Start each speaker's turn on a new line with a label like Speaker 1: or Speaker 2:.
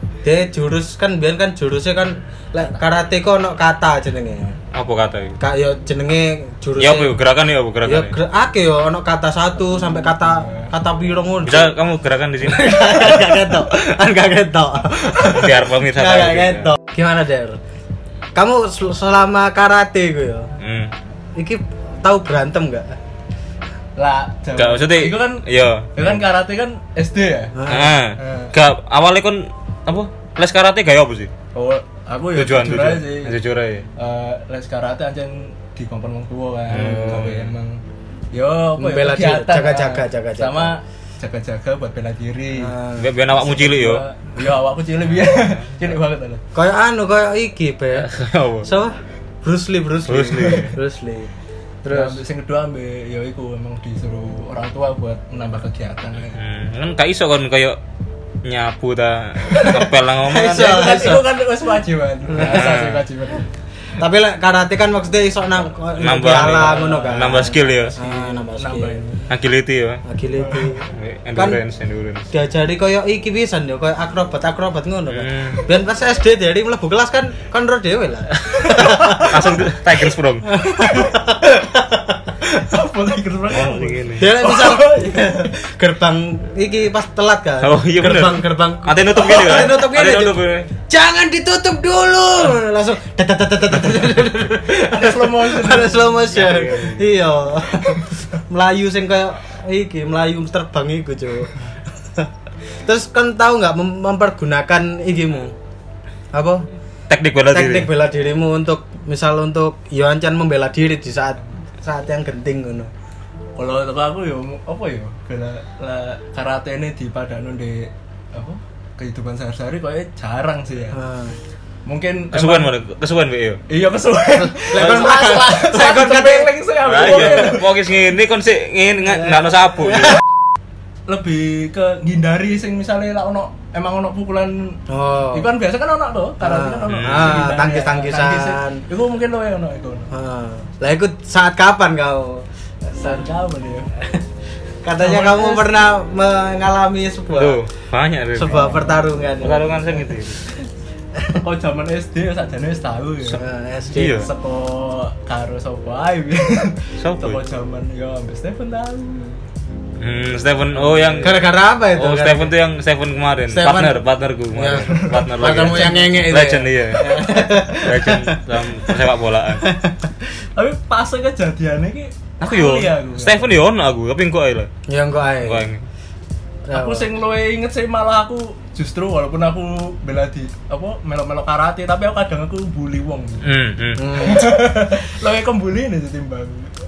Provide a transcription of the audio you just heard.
Speaker 1: Dia jurus kan biar kan jurusnya kan lek karate kok ono kata jenenge.
Speaker 2: apa kata itu
Speaker 1: Kak yo jenenge jurusnya.
Speaker 2: ya apa itu? gerakan ya apa gerakan
Speaker 1: Ya
Speaker 2: ya?
Speaker 1: ger- ake yo ono kata satu sampai kata kata piro ngono.
Speaker 2: bisa kamu gerakan di sini
Speaker 1: gak ketok. Kan gak ketok.
Speaker 2: biar pemirsa
Speaker 1: Gak
Speaker 2: tahu
Speaker 1: gak
Speaker 2: gitu.
Speaker 1: ketok. Gimana, Der? Kamu sel- selama karate gue yo.
Speaker 2: Hmm.
Speaker 1: Iki tahu berantem gak?
Speaker 3: Lah, jauh.
Speaker 2: Gak maksudnya
Speaker 3: Iku kan
Speaker 2: Iya
Speaker 3: itu kan karate kan SD ya.
Speaker 2: Heeh.
Speaker 3: Eh.
Speaker 2: Gak awalnya kon Apa? Les karate gaya apa sih?
Speaker 3: Oh, aku ya
Speaker 2: Tujuan
Speaker 3: jujur
Speaker 2: tujuan
Speaker 3: aja sih.
Speaker 2: Jujur aja
Speaker 3: Eh, les karate anjen di kompon wong tua kan.
Speaker 2: Hmm.
Speaker 3: Tapi emang yo apa ya,
Speaker 1: Membela diri,
Speaker 3: kegiatan
Speaker 1: jaga-jaga,
Speaker 3: lah.
Speaker 1: jaga-jaga.
Speaker 3: Sama jaga-jaga buat bela diri.
Speaker 1: Ah.
Speaker 2: Biar, biar awakmu cilik yo
Speaker 3: Yo awakku cilik biar. Cilik banget lah.
Speaker 1: Kayak anu kayak iki be.
Speaker 2: Apa?
Speaker 1: So, Bruce Lee, Bruce Lee.
Speaker 2: Bruce Lee.
Speaker 1: Bruce Lee.
Speaker 3: Terus
Speaker 1: Terus
Speaker 3: sing kedua ambil ya iku emang disuruh orang tua buat menambah kegiatan.
Speaker 2: Hmm, Kan gak iso kon kayak Nyapu ta Ngepel lah ngomong
Speaker 1: Iso.
Speaker 2: kan
Speaker 3: Kan iku kan wis kewajiban. Biasa sih kewajiban.
Speaker 1: Nah. tapi lek karate kan maksudnya iso nang
Speaker 2: Nambah anu,
Speaker 1: piala ngono kan.
Speaker 2: Nambah skill ya
Speaker 1: Ah, nambah
Speaker 3: Nambah.
Speaker 1: skill.
Speaker 2: Agility
Speaker 3: Kan-
Speaker 2: ya
Speaker 1: Agility.
Speaker 2: Endurance Endurance
Speaker 1: diajari koyo iki pisan yo koyo akrobat akrobat ngono kan.
Speaker 2: Hmm.
Speaker 1: Ben pas SD dari mlebu kelas kan kan ro dhewe lah.
Speaker 2: Langsung Tiger Sprung
Speaker 3: Apa sih kerupuk?
Speaker 2: Oh begini
Speaker 1: Dia lek misal gerbang iki pas telat kan.
Speaker 2: iya. Oh iya bener
Speaker 1: gerbang gerbang. Oh,
Speaker 2: Ate nutup gini kan
Speaker 1: Ate nutup gini,
Speaker 2: Ate
Speaker 1: Cuk.
Speaker 2: nutup gini
Speaker 1: Jangan ditutup dulu. Langsung
Speaker 3: Ada slow motion.
Speaker 1: ada slow motion.
Speaker 2: Iya,
Speaker 1: Iya. Melayu sing koyo iki melayu terbang iku, Cuk. Terus kan tahu nggak mem- mempergunakan ikimu apa
Speaker 2: Teknik gitu ya? bela
Speaker 1: teknik
Speaker 2: diri.
Speaker 1: bela dirimu untuk misal untuk Yohancan membela diri di saat saat yang genting ngono.
Speaker 3: Kalau teko aku yo apa yo bela la, karate ini dipadano di apa kehidupan sehari-hari kayaknya jarang sih
Speaker 2: Iya.
Speaker 3: ya.
Speaker 1: Ah.
Speaker 3: Mungkin
Speaker 2: Kesuwen
Speaker 3: emang-
Speaker 2: mana? Kesuwen be yo.
Speaker 3: Iya kesuwen.
Speaker 1: Lah, kan makan.
Speaker 3: Saya kan kepeling sih aku.
Speaker 2: Lah iya, mau kis ngene kon sik ngene nggak nggak ono sabu.
Speaker 1: Iya.
Speaker 3: Lebih ke ngindari sing misalnya lah ono emang ono pukulan
Speaker 1: Oh.
Speaker 3: Iku kan biasa kan ono to, karate kan ono.
Speaker 2: Ah,
Speaker 3: Ngindari, ya.
Speaker 1: tangkis-tangkisan.
Speaker 3: Tangkis. Iku mungkin lo yang ono iku. ono.
Speaker 1: Ah. Lah ikut saat kapan kau?
Speaker 3: Saat kapan ya?
Speaker 1: Katanya
Speaker 3: Kapan
Speaker 1: kamu
Speaker 3: terus?
Speaker 1: pernah mengalami sebuah
Speaker 2: Tuh, banyak Rin.
Speaker 1: sebuah pertarungan.
Speaker 2: pertarungan sing gitu.
Speaker 3: Kok zaman SD sajane wis tahu ya.
Speaker 1: Ah, SD.
Speaker 2: Iya.
Speaker 3: Seko karo sapa ae.
Speaker 2: Sopo?
Speaker 3: Seko zaman ya ambek Stephen tahu.
Speaker 2: Hmm, Stephen oh yang
Speaker 1: Gara-gara apa itu?
Speaker 2: Oh, Stephen tuh yang Stephen kemarin.
Speaker 1: Stephen.
Speaker 2: Partner, partnerku
Speaker 1: Ya.
Speaker 2: kemarin. Partner lagi.
Speaker 1: Partnermu yang ngenge itu
Speaker 2: Legend
Speaker 1: ya?
Speaker 2: iya. Legend dalam sepak bolaan.
Speaker 3: Tapi pas kejadiannya ki
Speaker 2: Aku yo,
Speaker 3: kuliah
Speaker 1: Iya,
Speaker 3: aku. ya.
Speaker 2: Stephen yo ono aku, tapi engko ae lah.
Speaker 1: Ya engko ae. Ya,
Speaker 2: Engko ae.
Speaker 3: aku sing luwe inget sih malah aku justru walaupun aku bela di apa melok-melok karate tapi aku kadang aku bully wong.
Speaker 2: Hmm, hmm.
Speaker 1: Hmm.
Speaker 3: Luwe kembuli nih timbang.